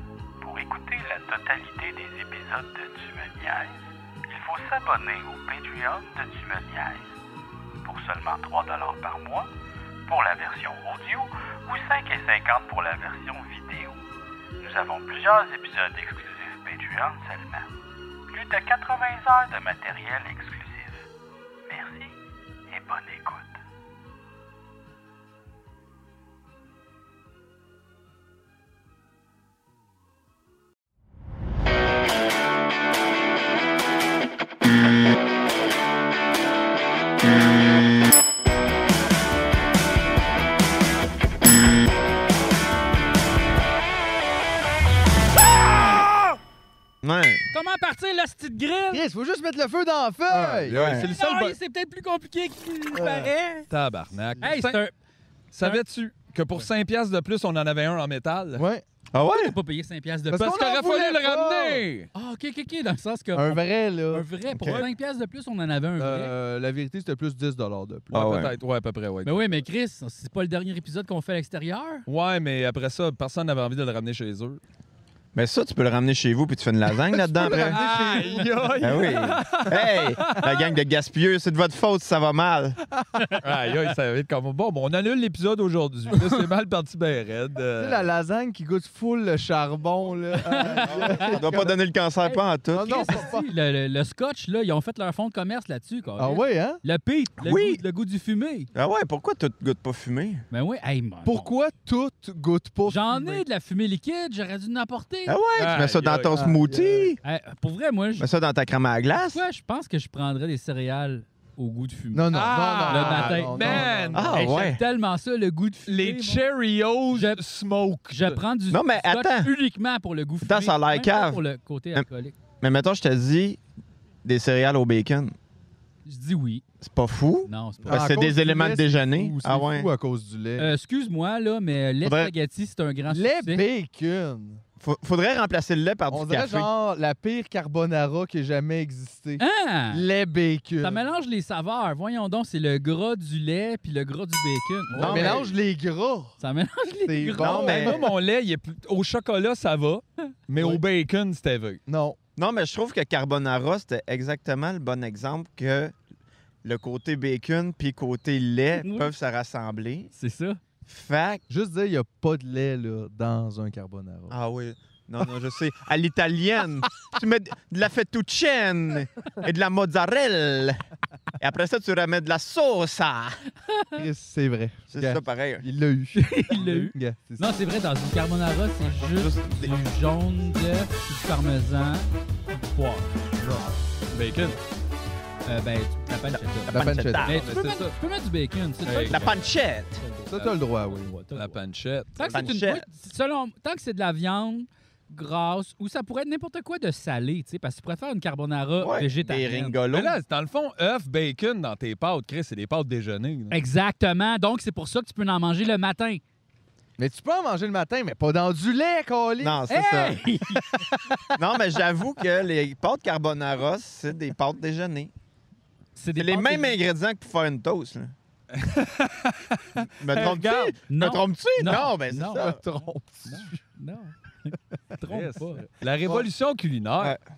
Pour écouter la totalité des épisodes de Tu me niaises, il faut s'abonner au Patreon de Tu me niaises. Pour seulement 3 dollars par mois, pour la version audio ou 5,50 pour la version vidéo. Nous avons plusieurs épisodes exclusifs Patreon seulement. Plus de 80 heures de matériel exclusif. Merci et bonne écoute. Ouais. Comment partir la petite grille? Chris, faut juste mettre le feu dans la feuille. Ouais, c'est le seul. Ah Non, bon- c'est peut-être plus compliqué qu'il Euh, paraît. Tabarnak. Hey, Cin- c'est un. Savais-tu que pour 5 piastres de plus, on en avait un en métal? Ouais. Ah T'as ouais? pas payé 5 piastres de Parce plus. Parce qu'on qu'il en aurait fallu voulait le pas. ramener! Ah, ok, ok, ok, dans le sens que. Un vrai, Un là. vrai. Pour Ok. 5 piastres de plus, on en avait un vrai. Euh, la vérité, c'était plus 10 de plus. Ouais, Ouais, Ah peut-être. Ouais, à peu près, ouais. Mais oui, mais Chris, c'est pas le dernier épisode qu'on fait à l'extérieur. Ouais, mais après ça, personne n'avait envie de le ramener chez eux. Mais ça, tu peux le ramener chez vous puis tu fais une lasagne là-dedans après. Aïe, aïe! Ben oui. Hey, la gang de gaspilleux, c'est de votre faute si ça va mal. Aïe, aïe, ça va être comme. Bon, bon, on annule l'épisode aujourd'hui. Là, c'est mal parti, ben raide. Tu Euh, sais, la lasagne qui goûte full le charbon, là. On doit pas donner le cancer, pas en tout. non, non, Chris, pas- si, le, le- le scotch, là, ils ont fait leur fonds de commerce là-dessus. quoi. Ah ouais, hein? Le pit, le, Oui. goût, le goût du fumé. Ah ouais, pourquoi tu te goûtes pas fumé? Ben oui, hey, mon- Pourquoi tout goûte pas mon- J'en fumé? ai de la fumée liquide, j'aurais dû en apporter. Ah ouais, tu mets ça Aïe, dans ton aïe, smoothie, Hey, pour vrai, moi, tu je, mets ça dans ta crème à glace. pourquoi je pense que je prendrais des céréales au goût de fumée. Non, non, non, Ah, non, le non, non, matin. non, non, non. Ah Hey, ouais. J'aime tellement ça, le goût de fumée. Les moi. Cheerios Je- Smoke. Je prends du Non, mais scotch attends. uniquement pour le goût Attends, fumé, ça a l'air même pas cave. pour le côté Hum. alcoolique. Mais mettons, je te dis des céréales au bacon. Je dis oui. C'est pas fou? Non, c'est pas. Parce Ah, que à c'est cause des du éléments lait, de c'est déjeuner. Ou c'est ah ouais. fou à cause du lait. Euh, Excuse-moi, là, mais les Faudrait- spaghetti, c'est un grand lait succès. bacon. Faut- Faudrait remplacer le lait par On du dirait café. genre la pire carbonara qui ait jamais existé. Hein? Lait bacon. Ça mélange les saveurs. Voyons donc, c'est le gras du lait puis le gras du bacon. On Non, mais- mélange les gras. Ça mélange les C'est gras. bon, hein? Non, mais- mais, Moi, mon lait, il est plus- au chocolat, ça va, mais Ouais. au bacon, c'était vrai. Non. non, mais je trouve que carbonara, c'était exactement le bon exemple que le côté bacon puis côté lait Oui. peuvent se rassembler. C'est ça. Fait que- Juste dire, il n'y a pas de lait là, dans un carbonara. Ah oui. Non, non, je sais. À l'italienne. tu mets de de la fettuccine et de la mozzarella. Et après ça, tu remets de la sauce. Ah. Chris, C'est vrai. C'est Gars, ça pareil. Il l'a eu. Il l'a eu. Gars, c'est Non, ça. c'est vrai, dans une carbonara, c'est juste Juste des- du jaune d'œuf, puis du parmesan, puis du poivre. Bacon. Euh, ben, tu t'appelles chez La Ah, pancetta. Mais tu mais peux, c'est mettre, ça. tu peux mettre du bacon. C'est toi Hey, qui- La pancette. Ça, t'as le droit, oui. T'as le La droit. panchette. Tant que c'est une- Panchette. oui, selon- tant que c'est de la viande grasse, ou ça pourrait être n'importe quoi de salé, tu sais, parce que tu pourrais faire une carbonara Ouais, des végétarienne. ringolos. Mais là, dans le fond, œuf, bacon dans tes pâtes, Chris, c'est des pâtes déjeuner. là. Exactement. Donc, c'est pour ça que tu peux en manger le matin. Mais tu peux en manger le matin, mais pas dans du lait, Colin. Non, c'est ça. non, mais j'avoue que les pâtes carbonara, c'est des pâtes déjeuner. C'est des C'est les pâtes mêmes végé- ingrédients que pour faire une toast. Là. me Hey, trompe-tu? regarde. Me Non, trompe-tu? Non. Non, mais c'est Non. Je me ça. trompe. non. Trompe Chris. pas. Euh, La révolution culinaire.